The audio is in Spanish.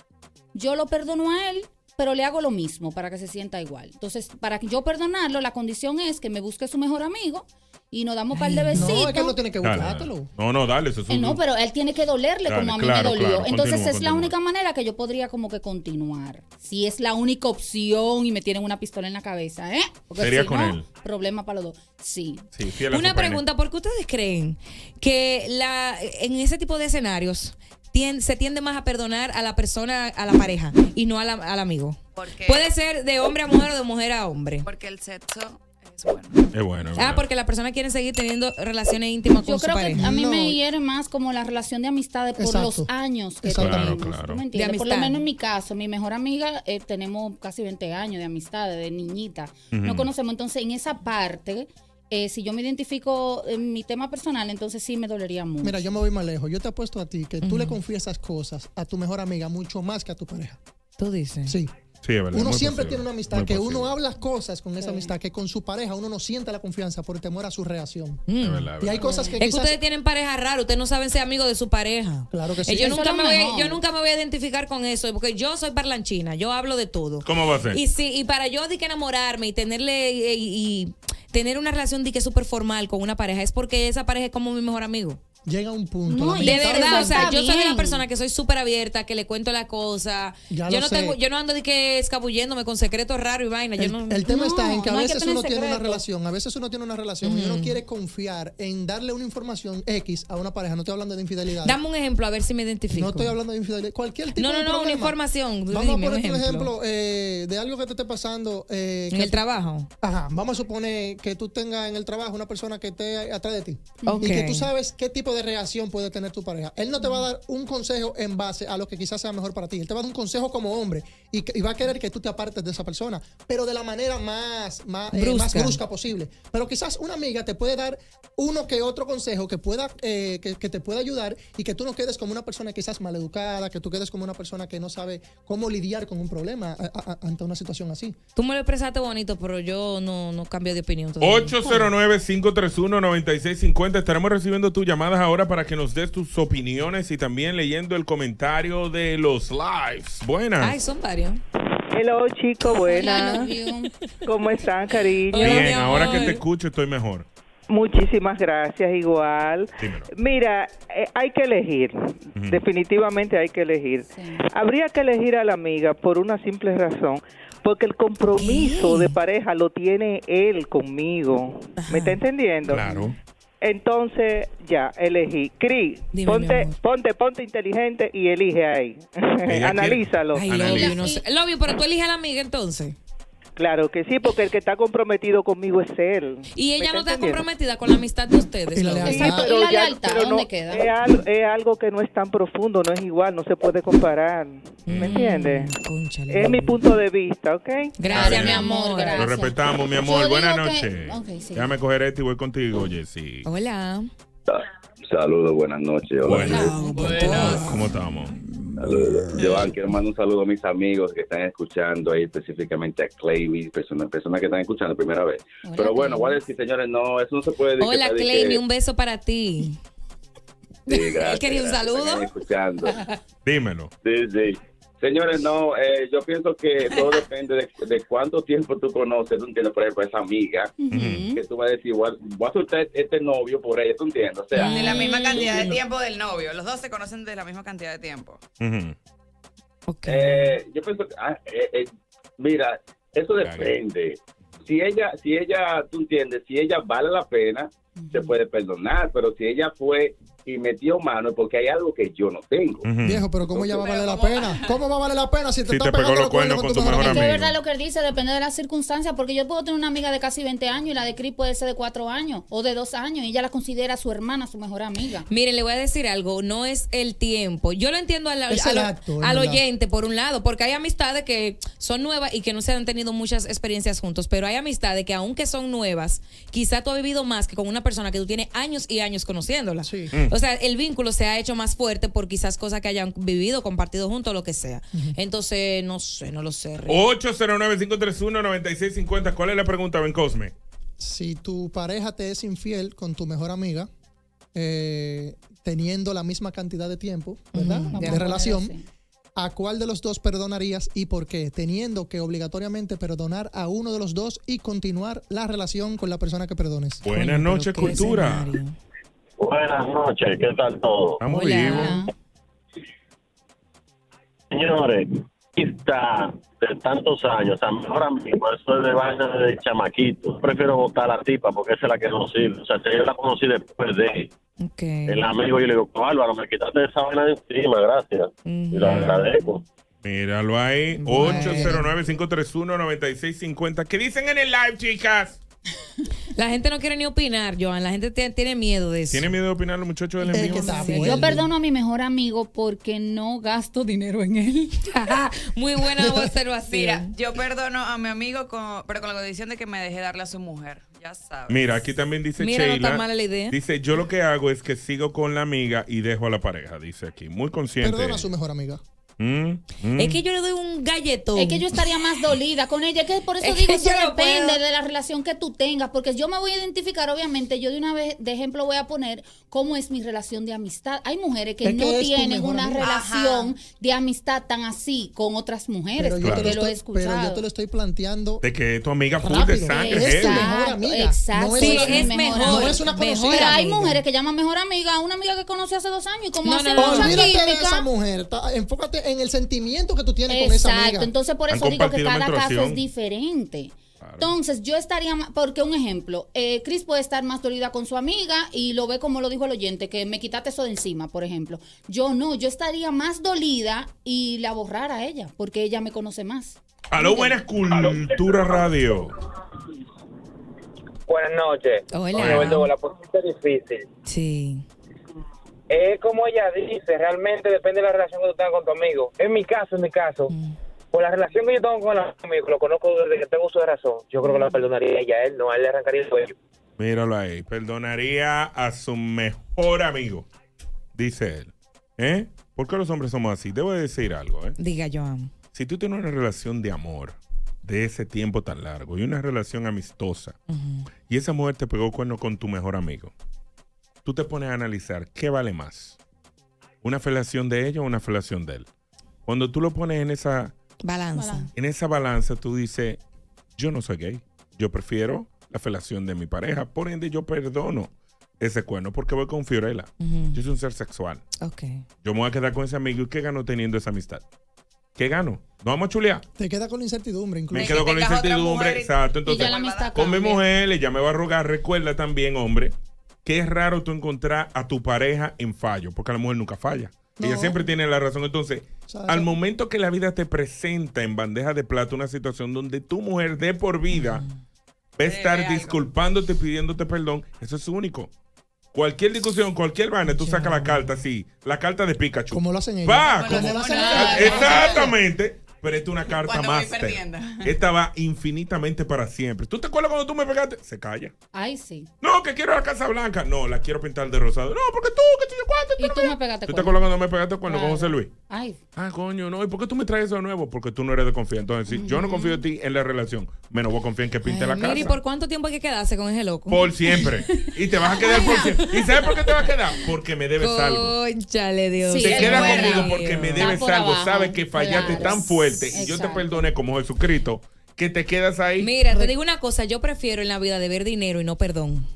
yo lo perdono a él, pero le hago lo mismo para que se sienta igual. Entonces, para que yo perdonarlo, la condición es que me busque su mejor amigo y nos damos un par de besitos. No, es que él no tiene que Dale, buscártelo. No, no, dale. Eso es Eh, un- no, pero él tiene que dolerle Dale, como a mí claro, me dolió. claro, Entonces continúa, es la única manera que yo podría como que continuar. Si es la única opción y me tienen una pistola en la cabeza, ¿eh? Porque Sería si con no, él. Problema para los dos. Sí. Sí, fiel a Una pregunta, ¿por qué ustedes creen que la, en ese tipo de escenarios se tiende más a perdonar a la persona, a la pareja y no a la- al amigo? Porque, Puede ser de hombre a mujer o de mujer a hombre. porque el sexo es bueno. Es bueno. es Ah, bueno. porque las personas quieren seguir teniendo relaciones íntimas con Yo su creo que pareja. a mí No. me hiere más como la relación de amistades por Exacto. los años que Exactamente. tenemos. Claro, claro. ¿tú me entiendes? De Por lo amistad. menos en mi caso, mi mejor amiga, eh, tenemos casi 20 años de amistades, de niñita. No conocemos. Entonces, en esa parte, eh, si yo me identifico en mi tema personal, entonces sí me dolería mucho. Mira, yo me voy más lejos. Yo te apuesto a ti que tú le confiesas cosas a tu mejor amiga mucho más que a tu pareja. Tú dices. Sí. Sí, es verdad. Uno siempre posible, tiene una amistad que posible. uno habla cosas con esa amistad que con su pareja uno no siente la confianza por temor a su reacción. Mm. Es verdad, es Y hay cosas que Es que ustedes tienen pareja rara, ustedes no saben ser amigos de su pareja. Claro que sí. Eh, yo, nunca es me voy, yo nunca me voy a identificar con eso, porque yo soy parlanchina, yo hablo de todo. ¿Cómo va a ser? Y sí, y para yo de que enamorarme y tenerle y, y- y tener una relación de que súper formal con una pareja es porque esa pareja es como mi mejor amigo. Llega un punto. No, De verdad, o sea, yo soy una bien. persona que soy súper abierta, que le cuento la cosa. Ya yo no sé. tengo, yo no ando de que escabulléndome con secretos raros y vaina. Yo El, no, el tema No, está en que a no que veces uno tiene una secreto. relación, a veces uno tiene una relación y uno quiere confiar en darle una información X a una pareja. No estoy hablando de infidelidad. Dame un ejemplo a ver si me identifico. No estoy hablando de infidelidad. Cualquier tipo No, no, de no, una información. Vamos Dime a poner un ejemplo. ejemplo eh, de algo que te esté pasando. eh, en que- el trabajo. Ajá, vamos a suponer que tú tengas en el trabajo una persona que esté atrás de ti Ok. y que tú sabes qué tipo de reacción puede tener tu pareja. Él no te va a dar un consejo en base a lo que quizás sea mejor para ti. Él te va a dar un consejo como hombre y, va a querer que tú te apartes de esa persona, pero de la manera más, más, eh, Brusca. más brusca posible. Pero quizás una amiga te puede dar uno que otro consejo que pueda eh, que, que te pueda ayudar y que tú no quedes como una persona quizás maleducada, que tú quedes como una persona que no sabe cómo lidiar con un problema a- a- a- ante una situación así. Tú me lo expresaste bonito, pero yo no, no cambio de opinión. todavía. 809-531-9650. Estaremos recibiendo tus llamadas ahora para que nos des tus opiniones y también leyendo el comentario de los lives. Buenas. Ay, son varios. Hello, chicos, I buenas. ¿Cómo están, cariño? Bien, ahora que te escucho estoy mejor. Muchísimas gracias, igual. Dímelo. Mira, eh, hay que elegir. Definitivamente hay que elegir. Sí. Habría que elegir a la amiga por una simple razón. Porque el compromiso de pareja lo tiene él conmigo. ¿Me está entendiendo? Claro. Entonces, ya, elegí. Cris, ponte, ponte, ponte inteligente y elige ahí. Analízalo. Ay, Analiza. love you, no sé. Love you, pero tú eliges a la amiga entonces. Claro que sí, porque el que está comprometido conmigo es él. Y ¿Me ella no está comprometida con la amistad de ustedes. Y la lealtad. Exacto. ¿Y la lealtad? pero ¿Dónde no, queda? Es, al- es algo que no es tan profundo, no es igual, no se puede comparar. ¿Me entiendes? Mm, Cónchale. Es mi punto de vista, ¿ok? Gracias, mi amor. Lo respetamos, mi amor. Buenas que- noches. Ok, sí. Déjame coger este y voy contigo, Jessy. Hola. Saludos, buenas noches. Hola. Buenas. Buenas. ¿Cómo estamos? Saludos. Joan, quiero mandar un saludo a mis amigos que están escuchando ahí, específicamente a Clayby, personas, personas que están escuchando primera vez. Hola, Pero bueno, Clayby. voy a decir, señores, no, eso no se puede decir. Hola, que- un beso para ti. Sí, gracias, quería un saludo. están escuchando. Dímelo. Sí, sí. Señores, no, eh, yo pienso que todo depende de, de cuánto tiempo tú conoces, tú entiendes, por ejemplo, esa amiga, que tú vas a decir, igual, voy a soltar este novio por ella, tú entiendes, o sea, De la misma cantidad de tiempo del novio. Los dos se conocen de la misma cantidad de tiempo. Ujú. Ok. Eh, yo pienso que, ah, eh, eh, mira, eso depende. Si ella, si ella, tú entiendes, si ella vale la pena, se puede perdonar, pero si ella fue y metió mano, es porque hay algo que yo no tengo. Viejo, pero ¿cómo ya va a valer la pena? ¿Cómo va a valer la pena si te Si te pegó pegando los cuernos con tu mejor amigo. es verdad lo que él dice, depende de las circunstancias, porque yo puedo tener una amiga de casi 20 años y la de Cris puede ser de 4 años o de 2 años y ella la considera su hermana, su mejor amiga. Miren, le voy a decir algo, no es el tiempo. Yo lo entiendo al, al- acto, oyente, por un lado, porque hay amistades que son nuevas y que no se han tenido muchas experiencias juntos, pero hay amistades que aunque son nuevas, quizá tú has vivido más que con una persona que tú tienes años y años conociéndola. Sí. O sea, el vínculo se ha hecho más fuerte por quizás cosas que hayan vivido, compartido juntos, lo que sea. Entonces, no sé, no lo sé. Rick. 809-531-9650. ¿Cuál es la pregunta, Ben Cosme? si tu pareja te es infiel con tu mejor amiga, eh, teniendo la misma cantidad de tiempo, ¿verdad? De relación. ¿a cuál de los dos perdonarías y por qué? Teniendo que obligatoriamente perdonar a uno de los dos y continuar la relación con la persona que perdones. Buenas noches, cultura. escenario. Buenas noches, ¿qué tal todo? Estamos Hola. vivos. Señores, está de tantos años, a mejor amigo, eso es de vaina de chamaquito. Prefiero votar a la tipa porque esa es la que no sirve. O sea, si yo la conocí después de Ok. el amigo, yo le digo, Álvaro, me quitaste esa vaina de encima, gracias. Y lo agradezco. Míralo ahí. Bueno. 809-531-9650. ¿Qué dicen en el live, chicas? La gente no quiere ni opinar, Joan. La gente te- tiene miedo de eso. ¿Tiene miedo de opinar los muchachos del fuerte. Yo perdono a mi mejor amigo porque no gasto dinero en él. Muy buena observación. Mira, yo perdono a mi amigo, con, pero con la condición de que me deje darle a su mujer. Ya sabes. Mira, aquí también dice Mira, no Sheila. está mala la idea. Dice, yo lo que hago es que sigo con la amiga y dejo a la pareja, dice aquí. Muy consciente. Perdona a su mejor amiga. Mm, mm. Es que yo le doy un galletón. Es que yo estaría más dolida con ella. Es que por eso Es digo, que eso no depende puedo. de la relación que tú tengas. Porque yo me voy a identificar, obviamente, yo de una vez, de ejemplo, voy a poner cómo es mi relación de amistad. Hay mujeres que Es que no tu tienen mejor una amiga. relación de amistad tan así con otras mujeres. Pero yo, porque te lo estoy, pero yo te lo estoy planteando. De que tu amiga full de sangre. Tu mejor amiga. Exacto. No es Sí, una- es mi mejor. No es una mejor conocida. Pero hay amiga. mujeres que llaman mejor amiga a una amiga que conocí hace dos años y como No, no. mucha química. esa mujer. Enfócate en el sentimiento que tú tienes con esa amiga. Exacto, entonces por eso digo que cada caso es diferente. Claro. Entonces yo estaría, porque un ejemplo, eh, Chris puede estar más dolida con su amiga y lo ve como lo dijo el oyente, que me quitaste eso de encima, por ejemplo. Yo no, yo estaría más dolida y la borrar a ella, porque ella me conoce más. Aló, buenas cultura radio. Buenas noches. Hola. Verdugo, la difícil. Sí. Es como ella dice, realmente depende de la relación que tú tengas con tu amigo. En mi caso, en mi caso, por la relación que yo tengo con el amigo, que lo conozco desde que tengo uso de razón, yo creo que la perdonaría a ella, a él, no, a él le arrancaría el cuello. Míralo ahí. Perdonaría a su mejor amigo. Dice él. ¿Eh? ¿Por qué los hombres somos así? Debo de decir algo, ¿eh? Diga, Joan. Si tú tienes una relación de amor de ese tiempo tan largo y una relación amistosa y esa mujer te pegó cuerno con tu mejor amigo, tú te pones a analizar qué vale más, una felación de ella o una felación de él. Cuando tú lo pones en esa, Balanza. en esa balanza, tú dices, yo no soy gay, yo prefiero la felación de mi pareja, por ende yo perdono ese cuerno porque voy con Fiorella. Yo soy un ser sexual. Ok. Yo me voy a quedar con ese amigo y ¿qué gano teniendo esa amistad? ¿Qué gano? ¿No vamos a chulear? Te queda con la incertidumbre Me incluso. que quedo con la incertidumbre, exacto. Entonces, con mi mujer, ella me va a rogar. Recuerda también, hombre, que es raro tú encontrar a tu pareja en fallo, porque la mujer nunca falla. Ella siempre tiene la razón. Entonces, al momento que la vida te presenta en bandeja de plata una situación donde tu mujer de por vida va a estar disculpándote, pidiéndote perdón, eso es único. Cualquier discusión, cualquier vaina, tú sacas la carta así, la carta de Pikachu. Como lo hacen ellos. Va, Como como- lo hacen ellos. Exactamente. Pero esta es una carta máster. perdiendo. Esta va infinitamente para siempre. ¿Tú te acuerdas cuando tú me pegaste? Se calla. Ay, sí. No, que quiero la Casa Blanca. No, la quiero pintar de rosado. No, porque tú, que tú, yo cuánto. Y tú me pegaste ¿Tú te acuerdas cuando me pegaste cuando con. José Luis? Ay, Ah, coño, no. ¿Y por qué tú me traes eso de nuevo? Porque tú no eres de confiar. Entonces, si yo no confío en ti en la relación, menos voy a confiar en que pinte la casa. ¿y por cuánto tiempo hay que quedarse con ese loco? Por siempre. Y te vas a quedar por siempre. ¿Y sabes por qué te vas a quedar? Porque me debes algo. Conchale, Dios. Te es queda verdad. conmigo porque me debes algo. Sabes que fallaste tan fuerte y yo te perdoné como Jesucristo que te quedas ahí. Mira, te digo una cosa, yo prefiero en la vida deber dinero y no perdón.